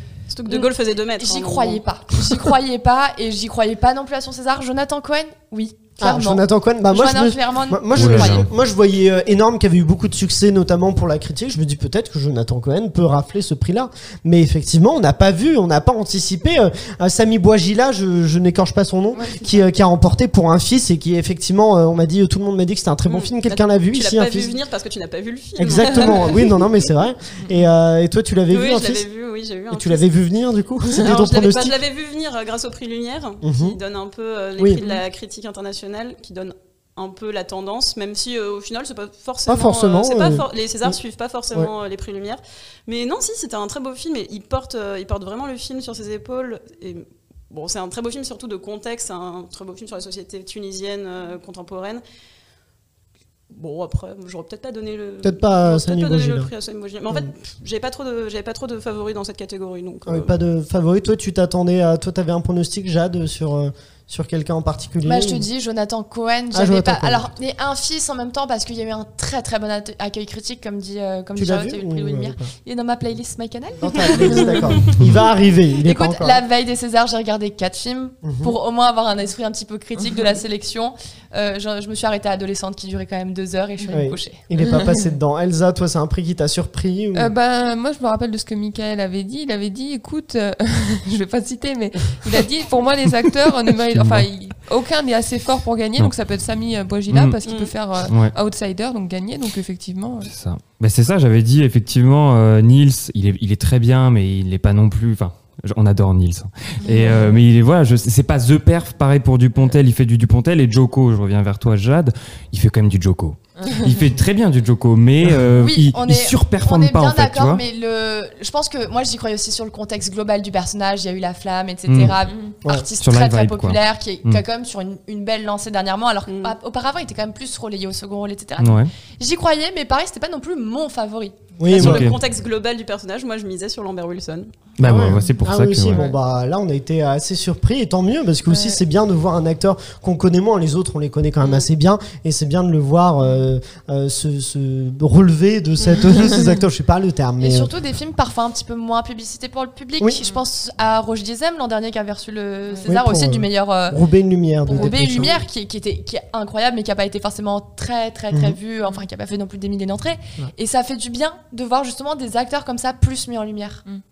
Surtout que De Gaulle faisait deux mètres. J'y hein, croyais donc, pas. J'y croyais pas et j'y croyais pas non plus à son César. Jonathan Cohen Ah, Oui, clairement. Jonathan Cohen, bah moi je Jonathan me- Cohen, Moi, moi, je, Oulala. je- moi, je voyais euh, énorme qu'il y avait eu beaucoup de succès, notamment pour la critique. Je me dis peut-être que Jonathan Cohen peut rafler ce prix-là. Mais effectivement, on n'a pas vu, on n'a pas anticipé. Euh, euh, Samy Boisgila, je, je n'écorche pas son nom, qui, euh, qui a remporté pour un fils et qui effectivement, euh, on m'a dit, euh, tout le monde m'a dit que c'était un très bon Mm. film. Quelqu'un l'a vu Tu l'as ici, pas un vu fils venir parce que tu n'as pas vu le film. Exactement. oui, non, non, mais c'est vrai. Et, euh, et toi, tu l'avais Oui, vu, un je l'avais fils vu. Oui, j'ai vu. un Et tu fils. l'avais vu venir, du coup C'était ton Alors, je l'avais- bah, je pronostic l'avais vu venir euh, grâce au prix Lumière, Mhm. qui donne un peu euh, les Oui. prix de la critique internationale, qui donne un peu la tendance, même si euh, au final c'est pas forcément. Pas forcément, euh, c'est pas euh, for- les Césars oui. suivent pas forcément euh, les prix Lumière, mais non, si c'était un très beau film et il porte, euh, il porte vraiment le film sur ses épaules. Et bon, c'est un très beau film surtout de contexte, c'est un très beau film sur la société tunisienne euh, contemporaine. Bon après, j'aurais peut-être pas donné le. Peut-être pas, euh, j'aurais peut-être Samy pas donné Bogila. le prix à Samy Bogila. Mais en fait, j'avais pas trop de, j'avais pas trop de favoris dans cette catégorie, donc. Ah oui, euh, Pas de favori. Toi, tu t'attendais à. Toi, t'avais un pronostic, Jade, sur, euh, sur quelqu'un en particulier Bah, je te ou- dis, Jonathan Cohen, Ah, j'avais Jonathan pas. Cohen. Alors, et un fils en même temps parce qu'il y a eu un très très bon atte- accueil critique, comme dit euh, comme Tu dit l'as Charlotte, il y a eu vu le prix ou, euh, Lumière. pas Il est dans ma playlist My Canal. Dans ta playlist, d'accord. Il va arriver, il est pas Écoute, encore. la veille des Césars, j'ai regardé quatre films Mhm. pour au moins avoir un esprit un petit peu critique de la sélection. Euh, je, je me suis arrêtée à adolescente qui durait quand même deux heures et je suis allée Oui. me coucher. Il est pas passé dedans. Elsa, toi, c'est un prix qui t'a surpris ou... Euh, bah, moi, je me rappelle de ce que Michael avait dit. Il avait dit, écoute, euh, je vais pas te citer, mais il a dit, pour moi, les acteurs euh, ne méritent, enfin, ils- Aucun n'est assez fort pour gagner, Non. donc ça peut être Sami euh, Bouajila Mm. parce qu'il Mm. peut faire euh, Ouais. outsider, donc gagner. Donc effectivement, euh, C'est ça. Bah, c'est ça, j'avais dit effectivement, euh, Niels, il est, il est très bien, mais il n'est pas non plus. Enfin, je- on adore Niels. hein. Et, euh, mais il est, voilà, je- c'est pas The Perf, pareil pour Dupontel, il fait du Dupontel. Et Joko, je reviens vers toi, Jade, il fait quand même du Joko. Il fait très bien du Joko, mais euh, Oui, il, on il est- surperforme on est pas bien en fait. Tu vois d'accord, mais le... je pense que moi j'y croyais aussi sur le contexte global du personnage. Il y a eu la flamme, etc. Mm. Ouais. Artiste Mm. Sur très Live très Vibe, quoi. populaire qui, est- Mm. qui a quand même sur une, une belle lancée dernièrement. Alors Mm. qu'auparavant il était quand même plus relayé au second rôle, etc. Ouais. J'y croyais, mais pareil, c'était pas non plus mon favori. Oui, sur ouais. le Ah, Ok. contexte global du personnage, moi je misais sur Lambert Wilson. Bah, Ah ouais, ouais. ouais, c'est pour Ah ça oui, que. si, ouais. bon, bah, là, on a été assez surpris, et tant mieux, parce que aussi, Ouais. c'est bien de voir un acteur qu'on connaît moins. Les autres, on les connaît quand Mm. même assez bien, et c'est bien de le voir euh, euh, se, se relever de, cette, de ces acteurs. Je sais pas le terme, euh, mais. euh, Et surtout des films parfois un petit peu moins publicités pour le public. Oui. Je pense à Roche Dizem l'an dernier qui avait reçu le César pour, aussi du euh, meilleur. euh, Roubaix une lumière de pour Roubaix et Dépêche, hein. Lumière qui, qui était qui est incroyable mais qui a pas été forcément très très très Mhm. vu enfin qui a pas fait non plus des milliers d'entrées et ça fait du bien de voir justement des acteurs comme ça plus mis en lumière